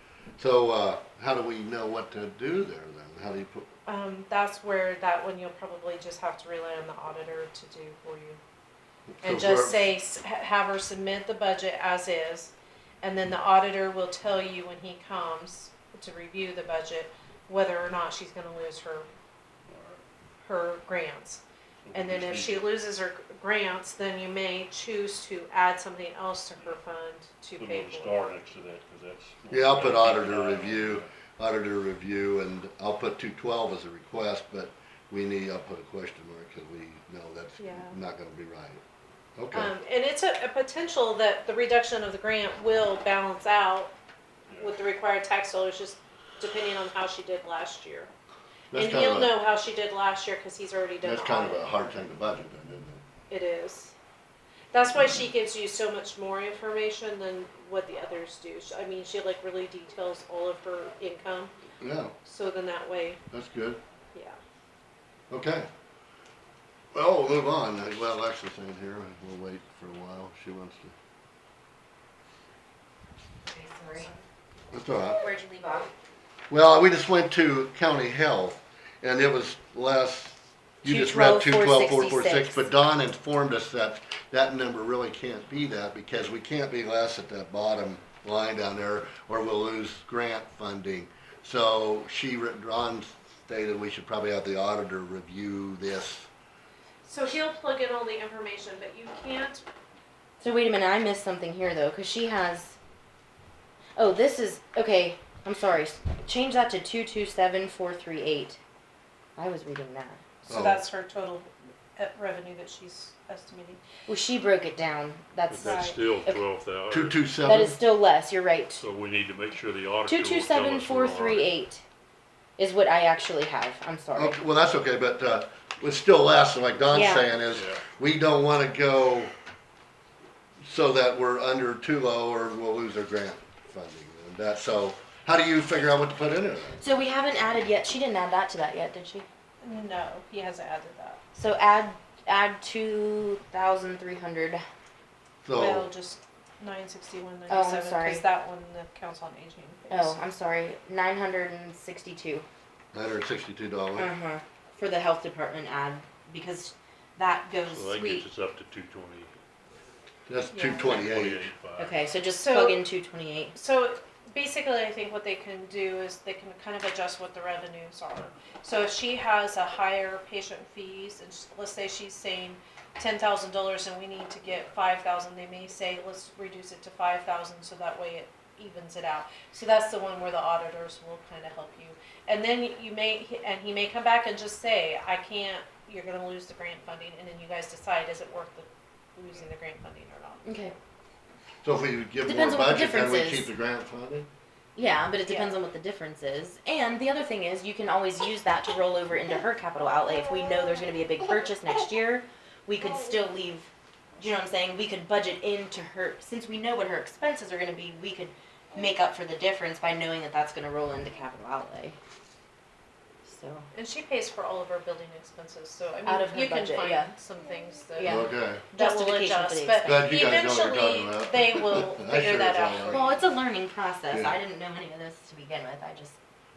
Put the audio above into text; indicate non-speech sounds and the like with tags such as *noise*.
So, uh, how do we know what to do there then? How do you put, gonna- Um, that's where, that one you'll probably just have to rely on the auditor to do for you. And So just where- say, s- ha- have her submit the budget as is, and then the auditor will tell you when he comes to review the budget, whether or not she's gonna lose her, her grants. And then if she loses her grants, then you may choose to add something else to her fund to Put a pay little for. star next to that, cause that's. Yeah, I'll put auditor Yeah. review, auditor review, and I'll put two twelve as a request, but we need, I'll put a question mark, cause we know that's Yeah. not gonna be right. it. Okay, Um, and it's a, a potential that the reduction of the grant will balance out with the required tax dollars, just depending on how she did last year. And that's kind he'll of a, know how she did last year, cause he's already done that's the kind of a audit. hard thing to budget then, isn't it? It is. That's why she gives you so much more information than what the others do. She- I mean, she like really details all of her income, Yeah, so then that way, that's good, yeah. okay. Well, we'll move on, well, Alexa's in here, we'll wait for a while, she wants to, Sorry, that's all right. where'd you leave off? Well, we just went to county health, and it was last, you just read two twelve four four six, 212,466. but Don informed us that that number really can't be that, because we can't be less at that bottom line down there, or we'll lose grant funding. So she, re- Don stated we should probably have the auditor review this. So he'll plug in all the information, but you can't, So wait a minute, I missed something here though, because she has. Oh, this is okay. I'm sorry. s- Change that to two two seven four three eight. I was reading that. so Oh. that's her total uh, revenue that she's estimating. Well, she broke it down. But That's Okay. that's Right. still Okay. twelve thousand. Two two that seven, is still less. You're right. So we need to make sure the auditor Two will two tell seven us we're four on three it. eight is what I actually have. I'm sorry. okay, well, that's okay, but, uh, it's still less, and like Don's Yeah. saying is, Yeah. we don't wanna go so that we're under too low or we'll lose our grant funding. And that, so how do you figure out what to put in it? So we haven't added yet. She didn't add that to that yet, did she? No, he hasn't added that. So add add two thousand three hundred. Well, So, just nine sixty-one Oh, I'm ninety-seven, sorry. cause that one, the council on aging. pays. Oh, I'm sorry. Nine hundred and sixty two. nine hundred sixty-two dollars, Uh-huh, for the health department ad, because that So goes, that we, gets us up to two twenty, that's Yeah. two twenty-eight. twenty-eight five. okay, so just So- plug in two twenty-eight. So basically, I think what they can do is they can kind of adjust what the revenues are. So if she has a higher patient fees, and s- let's say she's saying ten thousand dollars and we need to get five thousand, they may say, let's reduce it to five thousand, so that way it evens it out. So that's the one where the auditors will kind of help you. And then you may, and he may come back and just say, I can't, you're gonna lose the grant funding, and then you guys decide, is it worth the, losing the grant funding or not? Okay, So if we give more Depends on what the budget, then we difference is. keep the grant funding? yeah, but it Yeah. depends on what the difference is, and the other thing is, you can always use that to roll over into her capital outlay, if we know there's gonna be a big purchase next year, we could still leave, do you know what I'm saying, we could budget into her, since we know what her expenses are gonna be, we could make up for the difference by knowing that that's gonna roll into capital outlay. So, And she pays for all of her building expenses, so I Out of mean, her you can budget, find yeah. some things that, Yeah. Okay, that will Justification for adjust, the but Glad you guys know what you're eventually, talking about. they *laughs* will I figure sure that as out. hell Well, it's a learning process. Yeah. I didn't know any of this to begin with. I just,